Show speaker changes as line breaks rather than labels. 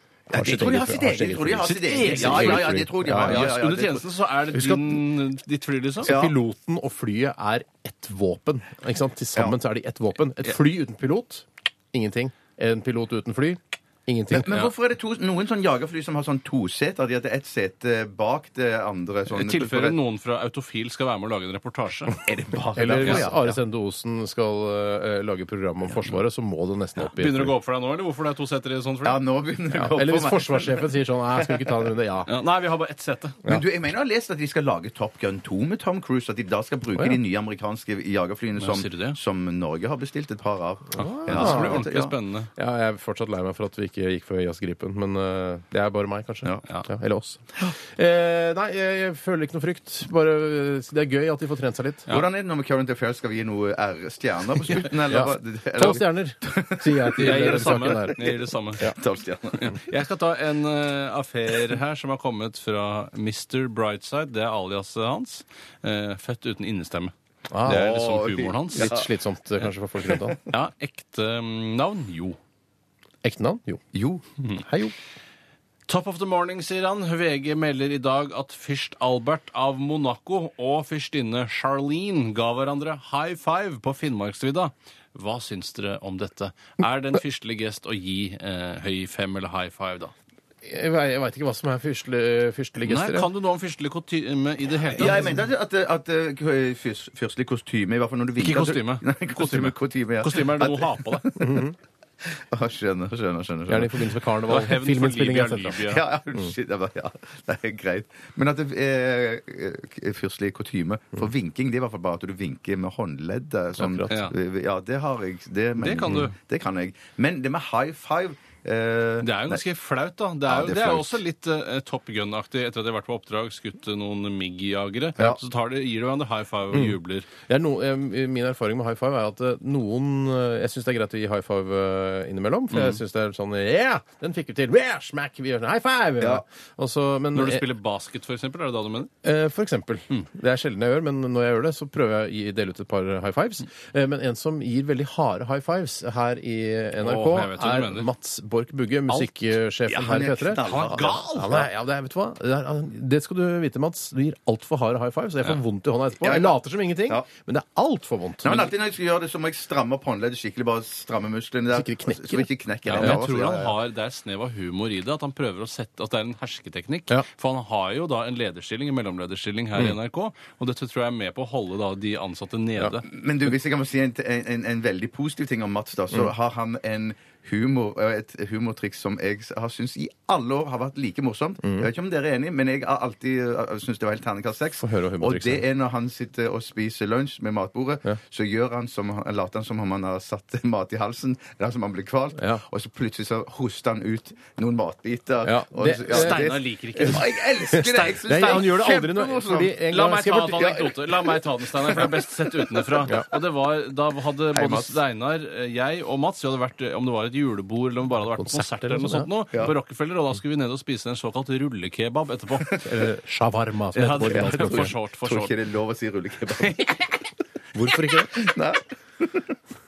Ja, det tror jeg har sitt eget. Jeg tror de har sitt eget. Ja, ja, ja, det tror de har. Ja, ja, ja,
Under
det tror-
tjenesten så er det
Husk at-
din, ditt fly, liksom?
Så piloten og flyet er ett våpen. Ikke sant? Til sammen så er de ett våpen. Et fly uten pilot ingenting. En pilot uten fly ingenting.
Men hvorfor er det to, noen sånn jagerfly som har sånn toseter? De har ett sete bak det andre.
I
Sånn,
tilfelle noen fra Autofil skal være med og lage en reportasje.
Er det bare
Eller
derfor,
hvis
ja?
Are Sende Osen skal eh, lage program om Forsvaret, så må det nesten opp i
Begynner det å gå opp for deg nå, eller hvorfor det er to setter i et sånt fly?
Ja, nå begynner det å gå
Eller hvis
opp for meg.
forsvarssjefen sier sånn Nei, jeg skal ikke ta en runde. Ja.
Ja, nei, vi har bare ett sete.
Men du, jeg mener jeg har lest at de skal lage Top Gun 2 med Tom Cruise. At de da skal bruke
Å, ja.
de nye amerikanske jagerflyene som,
sier du det?
som Norge har bestilt et par av.
Ja, det blir ordentlig
Ja.
spennende.
Ja, jeg er fortsatt lei meg for at vi ikke gikk for jazzgripen, men eh, det er bare meg, kanskje.
Ja. Ja.
eller oss. Eh, nei, jeg, jeg føler ikke noe frykt. Bare, eh, det er gøy at de får trent seg litt.
Hvordan er det nå med Current Affairs? Skal vi gi noe R-stjerner på slutten? Eller?
Ja.
hva?
Tolv stjerner, sier jeg til
Jeg gir det
den
samme.
saken her.
Jeg, gir det samme.
Tolv stjerner.
jeg skal ta en uh, affære her som har kommet fra Mr. Brightside. Det er aliaset hans. Eh, født uten innestemme.
Ah,
det er
å,
liksom
ok.
humoren hans.
Litt slitsomt eh, kanskje for folk rundt han.
Ja, ekte mm, navn? Jo.
Ekte navn? Jo.
Jo.
Hei, jo.
Top of the morning, sier han. VG melder i dag at fyrst Albert av Monaco og fyrstinne Charlene ga hverandre high five på Finnmarksvidda. Hva syns dere om dette? Er det en fyrstelig gest å gi eh, høy fem eller high five, da?
Jeg, ve- jeg veit ikke hva som er fyrstelig- fyrstelige
Nei,
gester. jeg.
kan du noe om fyrstelig kutyme i det hele
Ja,
tatt?
jeg mente at, at, at eh, fyrs- fyrstelig kostyme i hvert fall når du vinker,
Ikke kostyme.
Nei, kostyme, kostyme, ja.
Kostyme er det noe å ha på deg.
Ah, skjønner, skjønner,
Gjerne
skjønner.
i
skjønner.
forbindelse med
Det
karneval.
var hevn for
filminnspilling,
Libya.
etc.
Libya.
Ja, ja, unnskyld. Det, var, ja, det er greit. Men at det er eh, fyrstelig kutyme for vinking, det er i hvert fall bare at du vinker med håndleddet. Som, ja.
Akkurat.
det har jeg. Det, mener jeg.
kan du.
Det kan jeg. Men det med high five eh,
Det er jo
nei,
ganske flaut, da. Det er, jo-
det er
det er jo
flaut.
også litt eh, Top Gun-aktig. Etter at de har vært på oppdrag, skutt noen MIG-jagere,
Ja. Mm.
så tar de, gir de hverandre high five og jubler.
Det er no, eh, min erfaring med high five er at eh, noen eh, Jeg syns det er greit å gi high five eh, innimellom, for jeg syns det er sånn Yeah! Den fikk vi til! Yeah, smack! Vi gjør sånn high five!
Ja.
Og så- men,
Når du
eh,
spiller basket, for eksempel, er det da du mener?
eh, For eksempel. Det er sjelden jeg gjør, men når jeg gjør det, så prøver jeg å gi- dele ut et par high fives. Eh, Men en som gir veldig harde high fives her i NRK,
Åh, jeg vet hva du
er
mener.
Mats Borch Bugge, musikksjefen
Ja,
her i P3.
knallhard.
Ja, nei, ja, det, er- vet du hva? Det, er, det skal du vite, Mats. Du gir altfor harde high fives. Jeg får vondt i hånda etterpå.
Ja,
Jeg
ja.
later som ingenting,
Ja.
men det er altfor vondt.
Nei, men alltid når jeg skal gjøre det, så må jeg stramme opp håndleddet skikkelig. Bare stramme musklene der.
Så ikke det knekker.
Så ikke det knekker.
Ja, men jeg
Ja, altså,
tror
ja,
han
ja.
har, Det er et snev av humor i det. At han prøver å sette, at det er en hersketeknikk.
Ja.
For han har jo da en lederstilling, en mellomlederstilling her i NRK. Og dette tror jeg er med på å holde da de ansatte nede.
Men du, hvis jeg kan få si en, en, en, en veldig positiv ting om Mats, da,
Mm.
så har han en humor, eh, et humortriks som jeg har syntes i alle år har vært like morsomt.
Mm.
Jeg vet ikke om dere er enige, men jeg har alltid uh, syntes det var helt terningkast seks.
Få høre
Og
humortrikset.
det er når han sitter og spiser lunsj med matbordet, så gjør han som, han- later han som om han har satt mat i halsen, eller som om han blir kvalt,
Ja.
og så plutselig så hoster han ut noen matbiter.
Ja,
og
det-
så-
Steinar liker ikke det.
Å, Jeg elsker det! Jeg synes
Nei,
det er
han gjør det aldri noe
kjempemorsomt.
fordi en
La
gang-
meg
skal
ta
jeg
en anekdote. La meg ta den, Steinar, for det er best sett utenfra. Og det var, Da hadde
Hei,
både
Mats.
Steinar, eh, jeg og Mats vi hadde vært, eh, Om det var et julebord eller om vi bare hadde vært på konsert eller noe sånt nå,
ja.
på Rockefeller, og da skulle vi ned og spise en såkalt rullekebab etterpå.
Eller shawarma, som
Ja,
heter på
det-
originalspråket.
for short, for
Tror
short.
ikke det er lov å si rullekebab.
Hvorfor ikke det?
Nei.